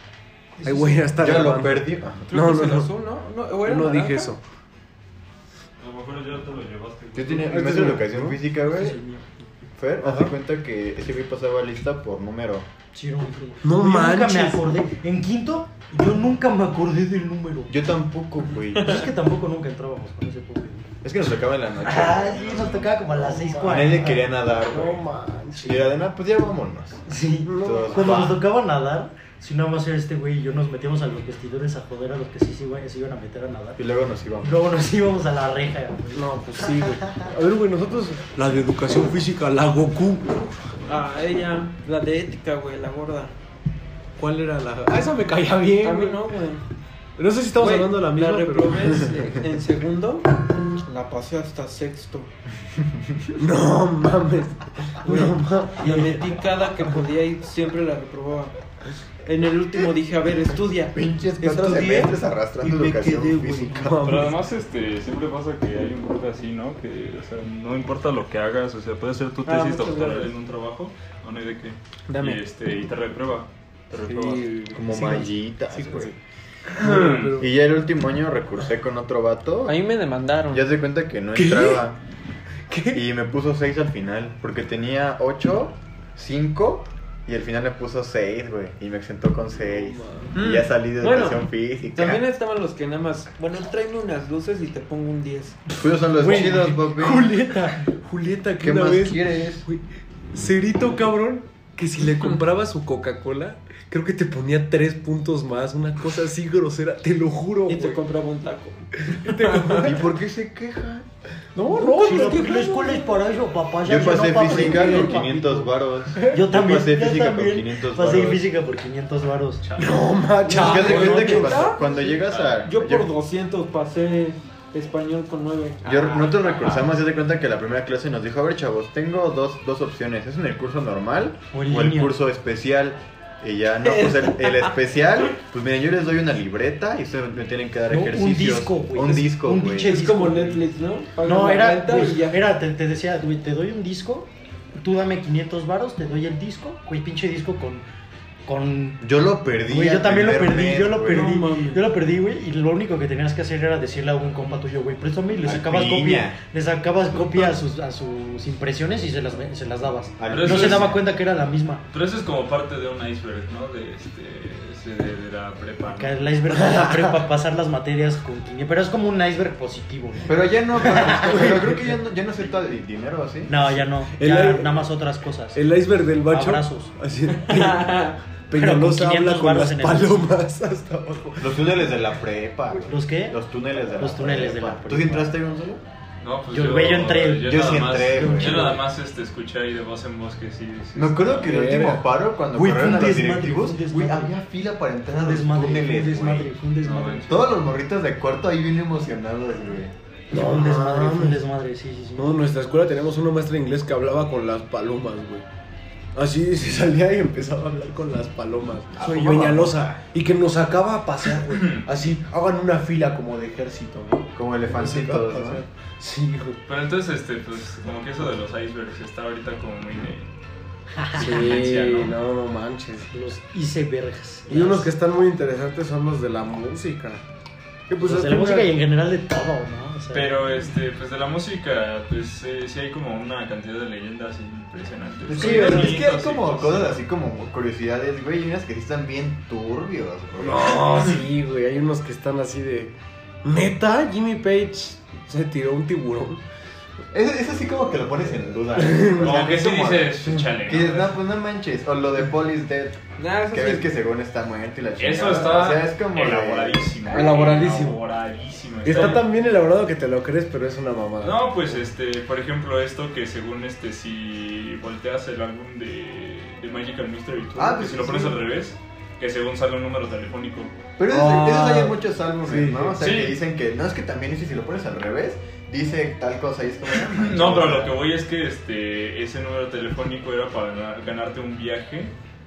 Ay, güey, ya está Ya lo grabando. perdí. No, Creo que no, es el no. azul, ¿no? No, ¿o Yo era no naranja? dije eso. A lo mejor ya te lo llevaste, güey. Yo tenía Este mi maestro es de el- educación ¿no? física, Es güey. el mío. Fer, Ajá. hace cuenta que ese güey pasaba lista por número. Chirón, creo. No Yo Nunca me manches. acordé. En quinto, yo nunca me acordé del número. Yo tampoco, güey. Pues es que tampoco nunca entrábamos con ese pobre. Es que nos tocaba en la noche. Ah, sí, nos tocaba como a las seis cuarenta. Nadie quería nadar, ah, No güey. manches. Y era de nada, pues ya vámonos. Sí. Todos, Cuando va. nos tocaba nadar, si nada más era este güey y yo nos metíamos a los vestidores a joder a los que sí se iban, se iban a meter a nadar. Y luego nos íbamos. Luego nos íbamos a la reja. güey. No, pues sí, güey. A ver, güey, nosotros. La de educación física, la Goku. Ah, ella, la de ética, güey, la gorda. ¿Cuál era la.? Ah, esa me caía bien. A mí güey. no, güey. No sé si estamos Güey, hablando de la misma, La pero. reprobé en- en segundo, la pasé hasta sexto. No mames. No mames. Me metí cada que podía y siempre la reprobaba. En el último dije, a ver, estudia. Pinches cuatro Estudié semestres y arrastrando me educación quedé, güey. física. Pero además, este, siempre pasa que hay un corte así, ¿no? Que, o sea, no importa lo que hagas, o sea, puede ser tu Ah, tesis muchas doctoral gracias. en un trabajo, o no hay de qué. Dame. Y, este, y te reprueba. Te reprueba. Como mallitas, Sí, güey. sí. Mm. Y ya el último año recursé con otro vato. A mí me demandaron. Ya se cuenta que no entraba. Y me puso 6 al final. Porque tenía 8, 5 y al final me puso 6, güey. Y me exentó con 6. Mm. Y ya salí de Bueno, educación física. También estaban los que nada más, bueno, tráeme unas luces y te pongo un 10. Cuyos son los Güey, chidos, papi. Julieta, Julieta, que ¿Qué una más vez. quieres? güey, Cerito, cabrón, que si le compraba su Coca-Cola, creo que te ponía tres puntos más, una cosa así grosera, te lo juro, Y güey. te compraba un taco. ¿Y por qué se queja? No, no, Si pues, la ¿qué la escuela es para eso, papá. ya Yo que no pasé pa' física aprender, con papito. 500 varos. Yo también. pasé yo física con también 500 Pasé varos. física por 500 varos. No, Ah, macha. Ya se cuenta que ¿neta? cuando, cuando llegas a. Ah, Yo ya- por 200 pasé español con 9. Yo, nosotros recursamos, ya de cuenta que la primera clase nos dijo, a ver chavos, tengo dos, dos opciones, es en el curso normal O o, en el línea. curso especial. Y ya, no, pues el, el especial, pues miren, yo les doy una libreta y ustedes me tienen que dar No, un ejercicios. disco, güey. Un Es- disco, un güey. pinche- Es como Netflix, ¿no? Pagas No, la era, renta güey, y pues, ya. era te, te decía, güey, te doy un disco, tú dame 500 varos, te doy el disco, güey, pinche disco con... con Yo lo perdí. güey, yo al también lo primer perdí, mes, yo lo güey. perdí, No mames. yo lo perdí, güey, y lo único que tenías que hacer era decirle a un compa tuyo, güey, préstame y le Al sacabas piña. copia, le sacabas copia a sus, a sus impresiones y se las, se las dabas. Al- Pero No eso se es- daba cuenta que era la misma. Pero eso es como parte de un iceberg, ¿no? De, este, ese de, de la prepa. ¿no? Acá el iceberg de la prepa, pasar las materias con 500, pero es como un iceberg positivo, güey. Pero ya no, pero creo que ya no, ya no acepta di- dinero así. No, ya no, El ya iceberg- nada más otras cosas. El iceberg del bacho. Abrazos. Así. Peñalosa Pero con 500 habla con varos las en el- palomas hasta abajo. Los túneles de la prepa. güey. ¿Los qué? Los túneles de la Los túneles de la ¿Tú prepa. sí entraste, Gonzalo? No, pues Yo- güey, yo entré. Yo nada sí más- entré, güey. Yo nada más este, escuché ahí de voz en voz que sí. sí Me acuerdo que en el último paro, cuando Güey, fue corrieron a un los desmadre, directivos, fue un güey, desmadre. había fila para entrar a Un los desmadre, túneles, un desmadre, güey. fue un No, desmadre. manches. Todos los morritos de cuarto ahí bien emocionados, güey. Fue un desmadre, fue un desmadre, sí, sí, sí. Ah, No, en nuestra escuela teníamos una maestra de inglés que hablaba con las palomas, güey. Así se salía y empezaba a hablar con las palomas. Ah, Soy ¿cómo Peñalosa. Y que nos sacaba a pasear, güey. Así, hagan una fila como de ejército, güey. Como elefancitos, Nos sacaba a pasear. ¿no? Sí, güey. Pero entonces, este, pues, como que eso de los icebergs está ahorita como muy de... Vigencia, Sí, no, no manches. Los- Hice vergas. Y unos que están muy interesantes son los de la música. Que pues Los es de la una- música y en general de todo, ¿no? O sea, Pero, este, pues, de la música, pues, eh, sí hay como una cantidad de leyendas impresionantes. Es Pues, que, sí, es que hay mitos y como cosas. cosas así como curiosidades, güey, y unas que sí están bien turbios, güey. No, Oh, sí, güey. Hay unos que están así de. Neta, Jimmy Page se tiró un tiburón. Es, es así como que lo pones en duda. Como que es sí dices, chale, Que ¿no? dices, no, pues no manches. O lo de Paul is dead. Nah, eso Que sí. ves que según está muerto y la chingada. Eso está O sea, es como. de- elaboradísimo. güey, Elaboradísimo. elaboradísimo. Está tan bien elaborado que te lo crees, pero es una mamada. No, pues este, por ejemplo, esto que según este, si volteas el álbum de, de Magical Mystery Tour, Ah, que pues si lo sí. pones al revés, que según sale un número telefónico. Pero eso, Ah. eso hay en muchos álbumes, Sí. ¿no? O sea, Sí. que dicen que. No, es que también ese, si lo pones al revés, dice tal cosa y es como. manches, No, pero lo o que sea, voy es que este, ese número telefónico era para ganar- ganarte un viaje